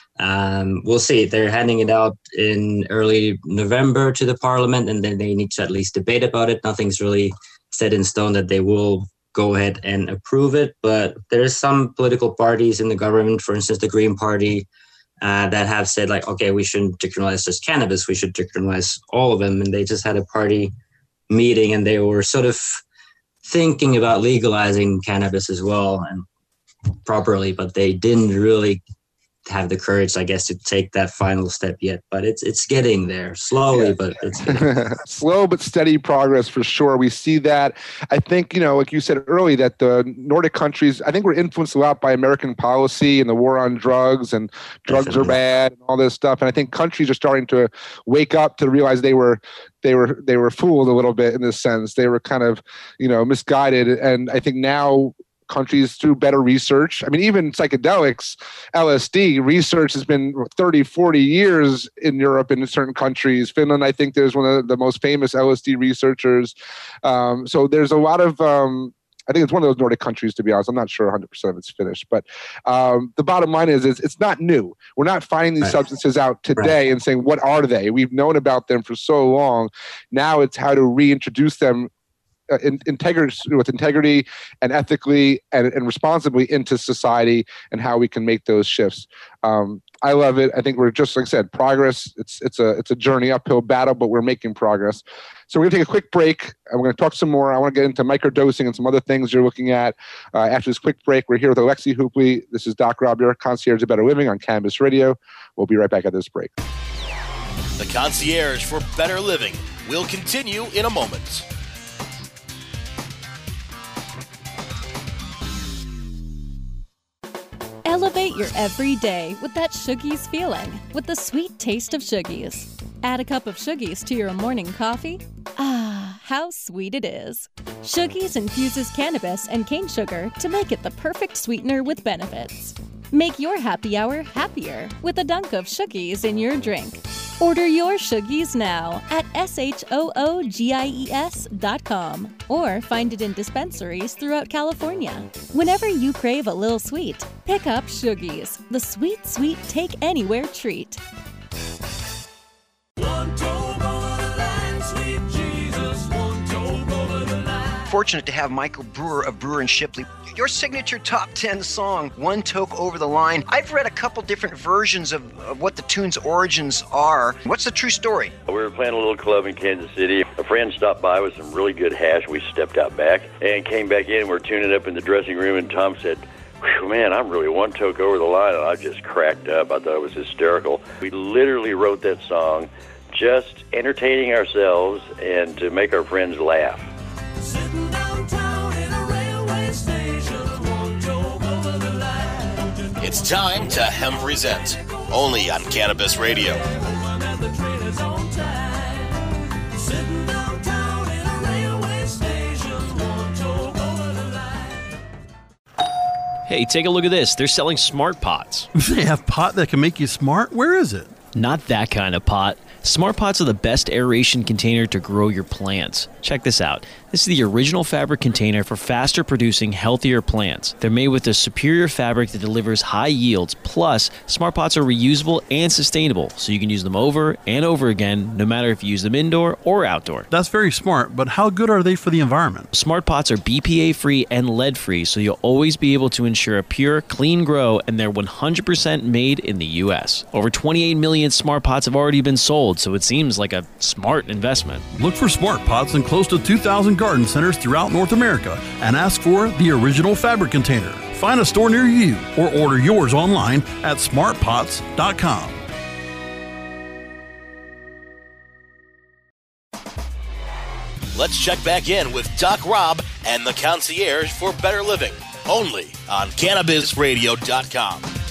um, we'll see. They're handing it out in early November to the parliament, and then they need to at least debate about it. Nothing's really set in stone that they will go ahead and approve it. But there's some political parties in the government, for instance, the Green Party, uh, that have said like, okay, we shouldn't decriminalize just cannabis. We should decriminalize all of them. And they just had a party meeting, and they were sort of thinking about legalizing cannabis as well and properly, but they didn't really have the courage, I guess, to take that final step yet. But it's it's getting there slowly, yeah. but it's slow but steady progress for sure. We see that. I think you know, like you said earlier, that the Nordic countries, I think, we're influenced a lot by American policy and the war on drugs and drugs Definitely. are bad and all this stuff. And I think countries are starting to wake up to realize they were they were they were fooled a little bit in this sense. They were kind of you know misguided, and I think now countries through better research. I mean, even psychedelics, LSD research has been 30, 40 years in Europe and in certain countries. Finland, I think, there's one of the most famous LSD researchers. Um, so there's a lot of um, I think it's one of those Nordic countries, to be honest. I'm not sure 100% of it's finished. But um, the bottom line is, is, it's not new. We're not finding these right. substances out today right. and saying, what are they? We've known about them for so long. Now it's how to reintroduce them uh, in, integrity with integrity and ethically and, and responsibly into society and how we can make those shifts. Um, I love it. I think we're just like I said, progress. It's it's a it's a journey uphill battle, but we're making progress. So we're gonna take a quick break and we're gonna talk some more. I want to get into microdosing and some other things you're looking at. Uh, after this quick break, we're here with Aleksi Hupli. This is Doc Rob, your concierge of better living on Cannabis Radio. We'll be right back at this break. The concierge for better living will continue in a moment. Elevate your everyday with that Shoogies feeling with the sweet taste of Shoogies. Add a cup of Shoogies to your morning coffee. Ah, how sweet it is. Shoogies infuses cannabis and cane sugar to make it the perfect sweetener with benefits. Make your happy hour happier with a dunk of Shoogies in your drink. Order your Shoogies now at S-H-O-O-G-I-E-S.com or find it in dispensaries throughout California. Whenever you crave a little sweet, pick up Shoogies, the sweet, sweet take anywhere treat. Fortunate to have Michael Brewer of Brewer and Shipley your signature top 10 song, One Toke Over the Line. I've read a couple different versions of, of what the tune's origins are. What's the true story? We were playing a little club in Kansas City. A friend stopped by with some really good hash. We stepped out back and came back in. We're tuning up in the dressing room, and Tom said, man, I'm really one toke over the line. And I just cracked up. I thought it was hysterical. We literally wrote that song just entertaining ourselves and to make our friends laugh. It's time to Hem Present, only on Cannabis Radio. Hey, take a look at this. They're selling smart pots. They have pot that can make you smart? Where is it? Not that kind of pot. Smart pots are the best aeration container to grow your plants. Check this out. This is the original fabric container for faster producing, healthier plants. They're made with a superior fabric that delivers high yields. Plus, smart pots are reusable and sustainable, so you can use them over and over again, no matter if you use them indoor or outdoor. That's very smart, but how good are they for the environment? Smart pots are BPA free and lead free, so you'll always be able to ensure a pure, clean grow, and they're 100% made in the U.S. Over 28 million smart pots have already been sold so it seems like a smart investment. Look for smart pots in close to 2,000 garden centers throughout North America and ask for the original fabric container. Find a store near you or order yours online at smartpots.com. Let's check back in with Doc Rob and the concierge for better living, only on cannabisradio.com.